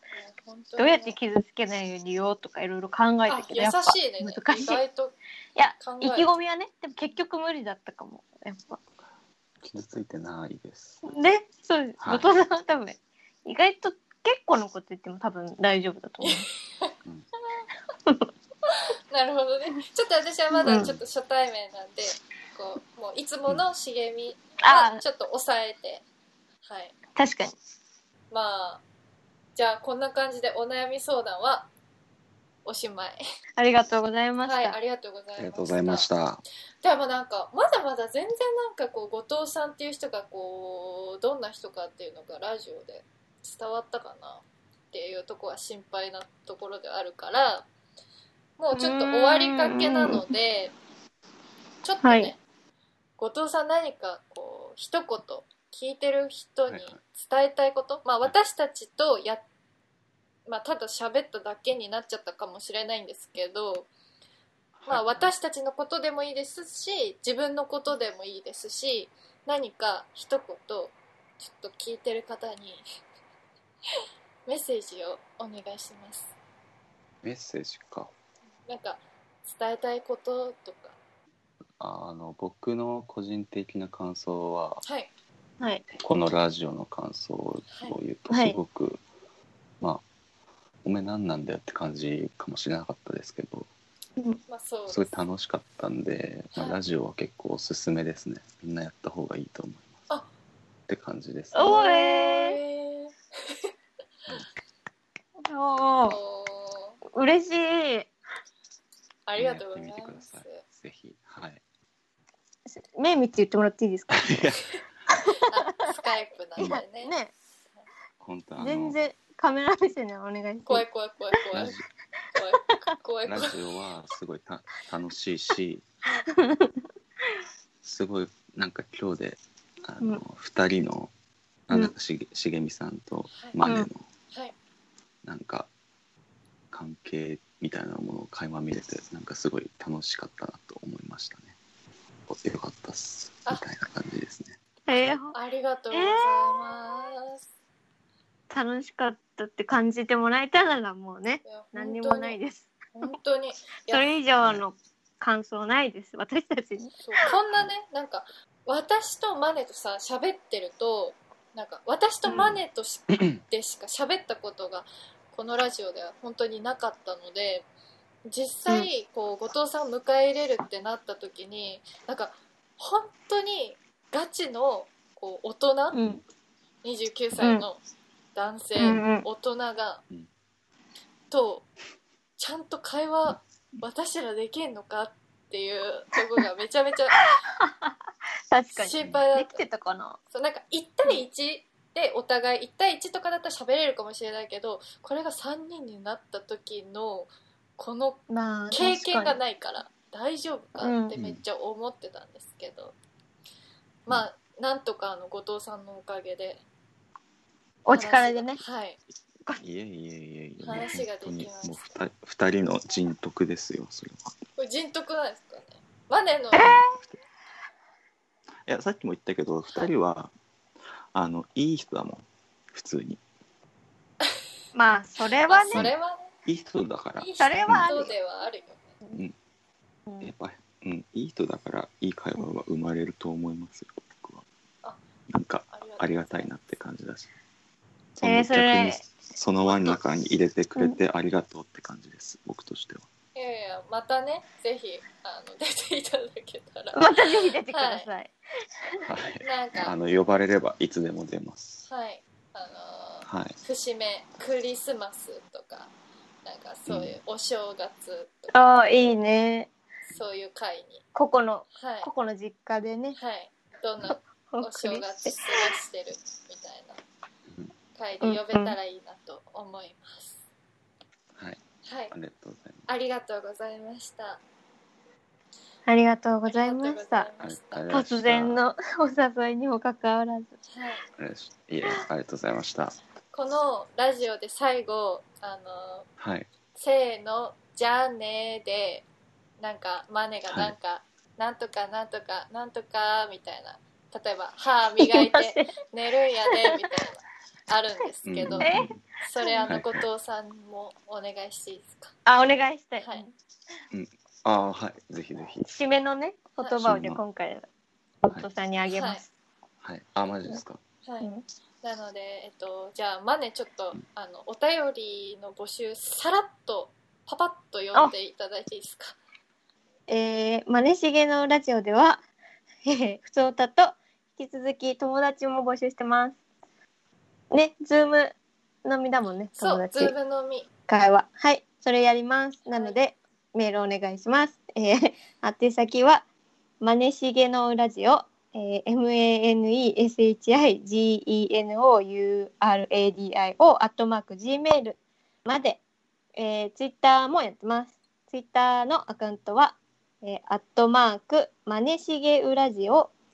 本う当にねどうやって傷つけないように言おうとかいろいろ考えたあけど優やっぱしいね難しい意外といや考え意気込みはねでも結局無理だったかもやっぱ傷ついてないですねそうはい後藤さんは多分意外と結構のこと言っても多分大丈夫だと思うなるほどねちょっと私はまだちょっと初対面なんで、こうもういつもの茂みあはちょっと抑えてはい確かにまあじゃあこんな感じでお悩み相談はおしまいありがとうございました、はいありがとうございましあたりがとうございましたでもなんかまだまだ全然なんかこう後藤さんっていう人がこうどんな人かっていうのがラジオで伝わったかなっていうとこは心配なところではあるからもうちょっと終わりかけなのでちょっとね、はい後藤さん何かこう一言聞いてる人にはいはい伝えたいこと、まあ私たちとやまあただ喋っただけになっちゃったかもしれないんですけど、まあ、私たちのことでもいいですし自分のことでもいいですし何か一言ちょっと聞いてる方に メッセージをお願いしますメッセージかなんか伝えたいこととかあの僕の個人的な感想ははいはいこのラジオの感想を言うとはいすごく、まあおめえ何なんだよって感じかもしれなかったですけどまあそうですごい楽しかったんで、まあ、はいラジオは結構おすすめですねみんなやった方がいいと思いますあって感じです、おーえへーー、おーおー嬉しいありがとうございやってみてくだまさすいぜひ はい目見て言ってもらっていいですかいやあスカイプなんでね ね本当あの全然カメラ目線でお願いして怖い怖い怖い怖ラいジ怖い怖いラ怖いジオはすごいた楽し いしすごいなんか今日であうんの、二2人のなんだかしげしげみさんとマネの、うんはいなんか関係みたいなものを垣間見れてなんかすごい楽しかったなと思いましたね。およかったっすあみたいな感じですね。えーありがとうございます、楽しかったって感じてもらえたならもうねいや何にもないです本当にいやそれ以上の感想ないです私たちにそうこんなねなんか私とマネとさ喋ってるとなんか私とマネとし、でしか喋ったことがこのラジオでは本当になかったので実際こう後藤さんを迎え入れるってなった時になんか本当にガチのこう大人、うん29歳の男性、うんうん大人が、うんとちゃんと会話私らできんのかっていうとこがめちゃめちゃ確かに心配だでっきたてたかなそうなんか1対1でお互い1対1とかだったら喋れるかもしれないけどこれが3人になった時のこのまあ経験がいないから大丈夫かってめっちゃ思ってたんですけど、まあなんとかあの後藤さんのおかげでお力でねはいいえいえいえいえ、話ができましたもう本当にもう二人二人の人徳ですよ、それは。これ人徳なんですかねマネの、いや、さっきも言ったけど、二人は、あの、いい人だもん、普通に。まあそれまあはねそれはいい人だからい、いそれはある人ではあるよねうんやっぱ、うん、いい人だから、いい会話は生まれると思いますよ、僕はあ。なんか、ありがたいなって感じだし。そのそれ逆にその輪の中に入れてくれてありがとうって感じです、僕としては。いやいやまたねぜひあの出ていただけたらまたぜひ出てくださいはい。なんかあの、呼ばれればいつでも出ます。はいあのーはい。節目クリスマスとかなんかそういうお正月とか、ああいいねそういう会にここのはいここの実家でねはいどんなおお正月過ごしてしてるみたいな会で呼べたらいいなと思います、はい。はいありがとうございます。ありがとうございましたありがとうございましたありがとうあございまりがとうございました突然のお誘いにもかかわらずしたはいありがとうございましたいえ、ありがとうございました。このラジオで最後「あのはい。せーのじゃあねー」でなんかマネがなんか、なんとかなんとかなんとか」みたいな例えば「歯磨いて寝るんやで」みたいなあるんですけど、うんえそれあのはい後藤さんもお願いしていいですかあお願いしたい、はいああ、はい。ぜひぜひ。締めのね言葉をね今回はい夫さんにあげます、はい。あ、マジですか。はい、うんなので、えっと、じゃあマネちょっとあのお便りの募集さらっとパパッと読んでいただいていいですかえー、マネしげのラジオでは、 えー、ふつおたと引き続き友達も募集してます。ね、ズームのみだもんね、そ友うズーム達のみ会話。はい、それやります。なので、メールお願いします。えー、 宛先は、マネしげのラジオ、えー、maneshigenouradio アットマーク gmail まで、えー、ツイッターもやってます。ツイッターのアカウントは、えー、アットマーク、まねしげうラジオ、